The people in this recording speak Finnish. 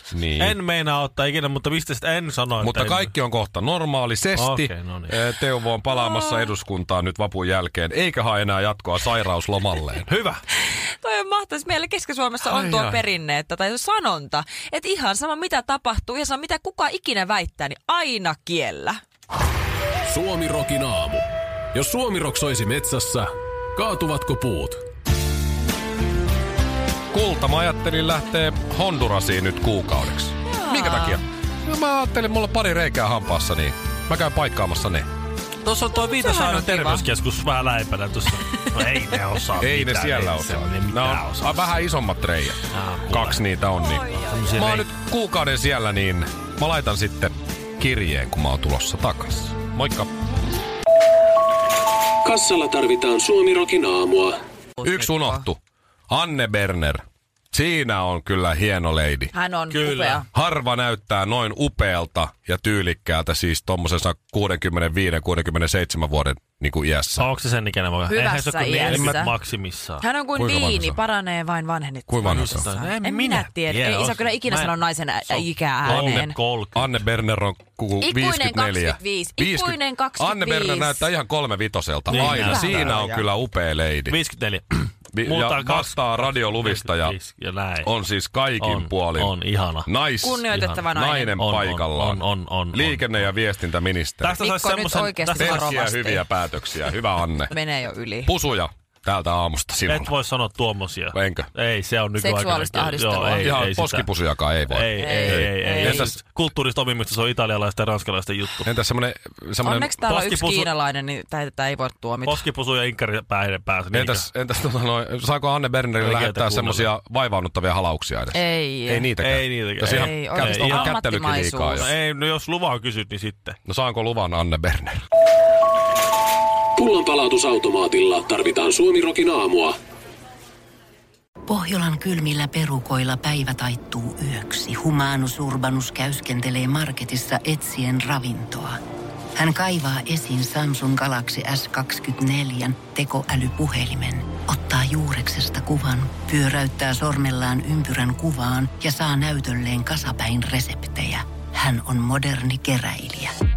Niin. En meinaa ottaa ikinä, mutta mistä sitä en sano, Mutta että en- kaikki on kohta normaalisesti. Okei, no niin. Eh, Teuvo on palaamassa eduskuntaan nyt vapun jälkeen, eikä hae enää jatkoa sairauslomalleen. Hyvä. Toi on mahtavaa. Meillä Keski-Suomessa on Ai tuo ai. perinne, että, tai sanonta, että ihan sama mitä tapahtuu, ihan sama mitä kuka ikinä väittää, niin aina kiellä. Suomirokin aamu. Jos Suomirok soisi metsässä, kaatuvatko puut? Kulta mä ajattelin lähteä Hondurasiin nyt kuukaudeksi. Minkä takia? No mä ajattelin, mulla on pari reikää hampaassa, niin mä käyn paikkaamassa ne. Tuossa on tuo Sehän Viitasaaren on kiva. terveyskeskus vähän lähempänä tuossa. No ei ne osaa Ei mitään, ne siellä ei se- osaa. Ei No, mitään osaa. a, vähän isommat reijät. Ah, kuule. Kaksi niitä on. Niin. Tämmösiä Mä rei- oon nyt kuukauden siellä, niin mä laitan sitten kirjeen, kun mä oon tulossa takas. Moikka! Kassalla tarvitaan Suomirokin aamua. Yksi unohtu. Anne Berner. Siinä on kyllä hieno leidi. Hän on Kyllä. Kyllä. upea. Harva näyttää noin upealta ja tyylikkäältä siis tommosessa 65-67 vuoden niin kuin iässä. Onko se sen ikäinen vai? Hyvässä Eihän se ole iässä. kuin 40 maksimissaan. Hän on kuin Kuinka vanha viini, se on? paranee vain vanhenit. Kuinka vanha se on? En, en minä tiedä. Ei isä kyllä ikinä sano naisen ä- ikää ääneen. 30. Anne Berner on ku- Ikuinen 54. 25. Ikuinen 25. Anne Berner näyttää ihan kolmevitoselta. Niin Aina. näyttää. Siinä on kyllä upea leidi. 54. Vi- Muuta ja vastaa radioluvista ja 25 ja näin. on siis kaikin On, puolin. on, ihana. Nais, Kunnioitettava nainen, nainen. On, on, paikallaan. on, on, on, on. Liikenne- ja viestintäministeri. Tästä Mikko, saisi nyt semmosen- oikeesti tästä saisi- varo. Tästä varovasti. hyviä päätöksiä. Hyvä Anne. Menee jo yli. Pusuja täältä aamusta Et sinulle. voi sanoa tuommoisia. Enkö? Ei, se on nykyaikana. Seksuaalista Joo, ahdistelua. ei, Ihan ei sitä. poskipusujakaan ei voi. Ei, ei, ei. ei, ei. Entäs- Siis Kulttuurista omimmista se on italialaisten ja ranskalaisten juttu. Entäs semmoinen... semmoinen Onneksi täällä on yksi poskipusu- kiinalainen, niin tätä ei voi tuomita. Poskipusu ja inkkari päähän niin päässä. entäs, entäs tota noin, saako Anne Bernerille Oikeita lähettää kuunnella. semmoisia vaivaannuttavia halauksia edes? Ei. Ei niin, niitäkään. Ei niitäkään. Jos ihan Ei, kä- oikeasti onko ihan kättelykin liikaa jo? ammattimaisuus. No ei, no jos luvaa kysyt, niin sitten. No saanko luvan Anne Berner? Pullon palautusautomaatilla tarvitaan Suomirokin aamua. Pohjolan kylmillä perukoilla päivä taittuu yöksi. Humanus Urbanus käyskentelee marketissa etsien ravintoa. Hän kaivaa esiin Samsung Galaxy S24 tekoälypuhelimen, ottaa juureksesta kuvan, pyöräyttää sormellaan ympyrän kuvaan ja saa näytölleen kasapäin reseptejä. Hän on moderni keräilijä.